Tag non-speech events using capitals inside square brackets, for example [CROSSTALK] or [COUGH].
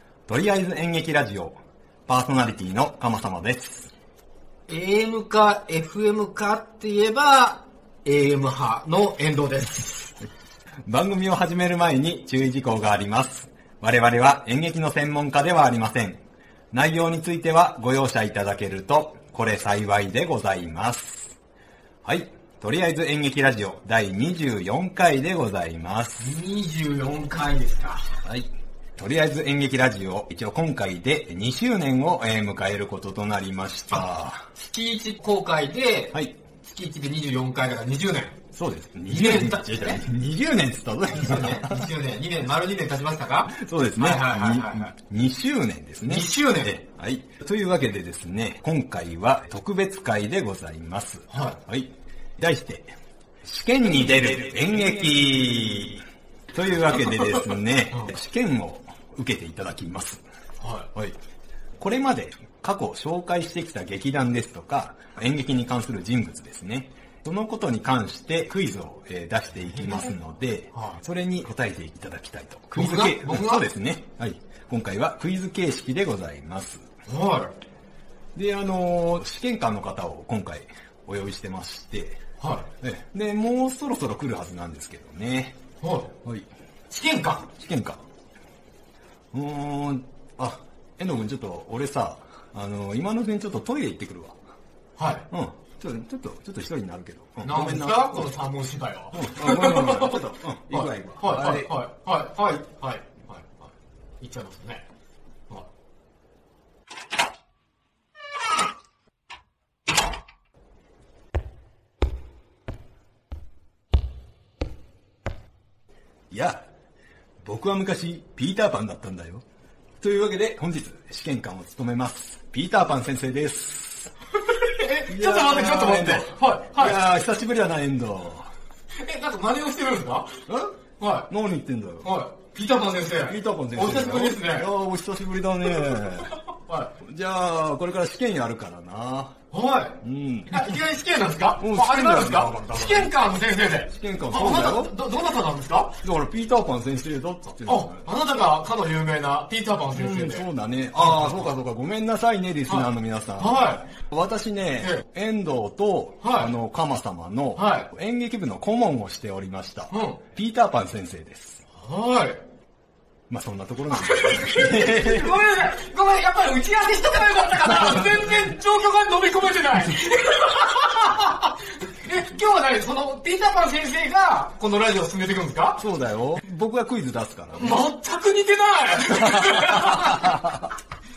とりあえず演劇ラジオ、パーソナリティの鎌様です。 AM か FM かって言えば、AM 派の遠藤です。番組を始める前に注意事項があります。我々は演劇の専門家ではありません。内容についてはご容赦いただけると、これ幸いでございます。はい。とりあえず演劇ラジオ第24回でございます。 24回ですか。はい。とりあえず演劇ラジオ、一応今回で2周年をえー迎えることとなりました。月1公開で、はい。月1で24回だから20年。そうです。20年経経っったた。20年っつったぞ、 20年、20年、2年、丸2年経ちましたか [LAUGHS] そうですね。はいはいはいはいはいに2周年ですね。 2周年ええはい。というわけでですね、今回は特別会でございます。。はい題して、試験に出る演劇というわけでです [LAUGHS] ね、試験を受けていただきます。ははい。これまで過去紹介してきた劇団ですとか、演劇に関する人物ですね。そのことに関してクイズをえー出していきますのでは、いそれに答えていただきたいと。クイズ僕が形、僕がそうですね。はい。今回はクイズ形式でございます。い。はで、あのー試験官の方を今回お呼びしてまして、い。はええで、もうそろそろ来るはずなんですけどね。い。はい。はい。試験官。試験か。うーん、あ、遠藤君ちょっと俺さ、あの、今のうちにちょっとトイレ行ってくるわ。はい。うん。ちょっと、ちょっと、ちょっと一人になるけど。うんなんですごかこの三文芝居は。めんなうんあごめんごめんごめんちょっと、うん、行くわはい行くわ。あはいれはいはいはいはいはいはい。いっちゃいますね。はい。いや、僕は昔、ピーターパンだったんだよ。というわけで、本日、試験官を務めます、ピーターパン先生です。え、ちょっと待って、ちょっと待って。はい、いはい。やー、久しぶりだな、遠藤。んえ、なんか真似をしてるんですかは何言ってんだよい。。はい。ピーターパン先生。ピーターパン先生。お久しぶりですね。いやー、お久しぶりだ [LAUGHS] ね。はじゃあ、これから試験やるからな。い。はうい。ん。あ、いきなり試験なんですかうんああれなんです試験官だかよ試験官の先生で。試験官あそうだよあなたど、どなたなんですかだから、ピーターパン先生だっつってんだよあ、あなたがかの有名なピーターパン先う生ん、で。そうだね。ああ、そうかそうか。ごめんなさいね、リスナーの皆さん。。はい私ねえ、遠藤と、はいあの、鎌様のは、演劇部の顧問をしておりましたうん。ピーターパン先生です。はい。まあ、そんなところなんですけど [LAUGHS] ごめんなさい。ごめん、やっぱり打ち合わせしとけばよかったかな。全然状況が飲み込めてない。 [LAUGHS] え、今日は何その、ピーターパン先生が、このラジオを進めていくんですかそうだよ。僕がクイズ出すからね。全く似て [LAUGHS] ない